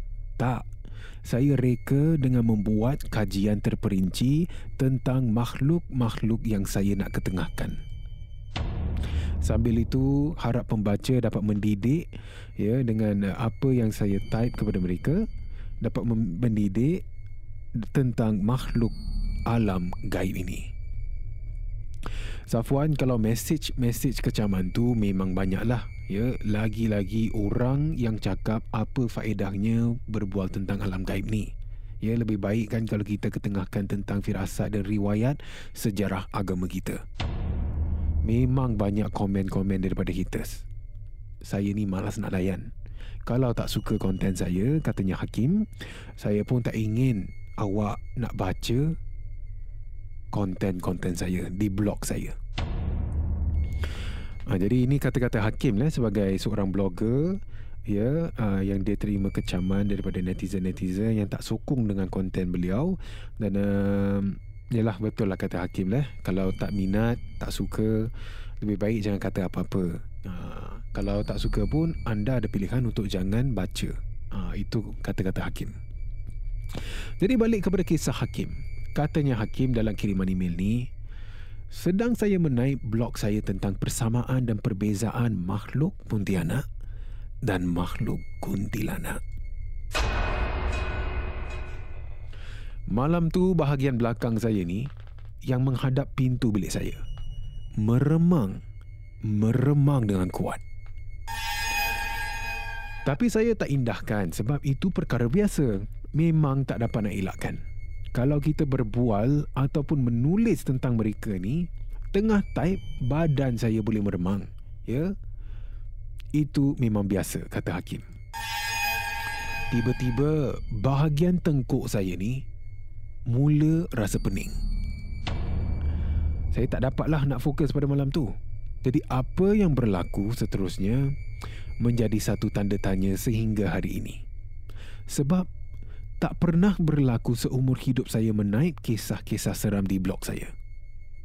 Tak. Saya reka dengan membuat kajian terperinci tentang makhluk-makhluk yang saya nak ketengahkan. Sambil itu harap pembaca dapat mendidik ya dengan apa yang saya type kepada mereka dapat mendidik tentang makhluk alam gaib ini. Safwan kalau message-message kecaman tu memang banyaklah ya lagi-lagi orang yang cakap apa faedahnya berbual tentang alam gaib ni. Ya lebih baik kan kalau kita ketengahkan tentang firasat dan riwayat sejarah agama kita. Memang banyak komen-komen daripada haters. Saya ni malas nak layan. Kalau tak suka konten saya, katanya Hakim, saya pun tak ingin awak nak baca konten-konten saya di blog saya. Ha, jadi ini kata-kata Hakim lah sebagai seorang blogger ya uh, yang dia terima kecaman daripada netizen-netizen yang tak sokong dengan konten beliau dan uh, yalah betul lah kata Hakim lah. Kalau tak minat tak suka lebih baik jangan kata apa-apa. Uh, kalau tak suka pun anda ada pilihan untuk jangan baca. Uh, itu kata-kata Hakim. Jadi balik kepada kisah Hakim. Katanya Hakim dalam kiriman email ni, sedang saya menaik blog saya tentang persamaan dan perbezaan makhluk Pontianak dan makhluk Kuntilanak. Malam tu bahagian belakang saya ni yang menghadap pintu bilik saya meremang meremang dengan kuat. Tapi saya tak indahkan sebab itu perkara biasa. Memang tak dapat nak elakkan kalau kita berbual ataupun menulis tentang mereka ni tengah type badan saya boleh meremang ya itu memang biasa kata hakim tiba-tiba bahagian tengkuk saya ni mula rasa pening saya tak dapatlah nak fokus pada malam tu jadi apa yang berlaku seterusnya menjadi satu tanda tanya sehingga hari ini sebab tak pernah berlaku seumur hidup saya menaip kisah-kisah seram di blog saya.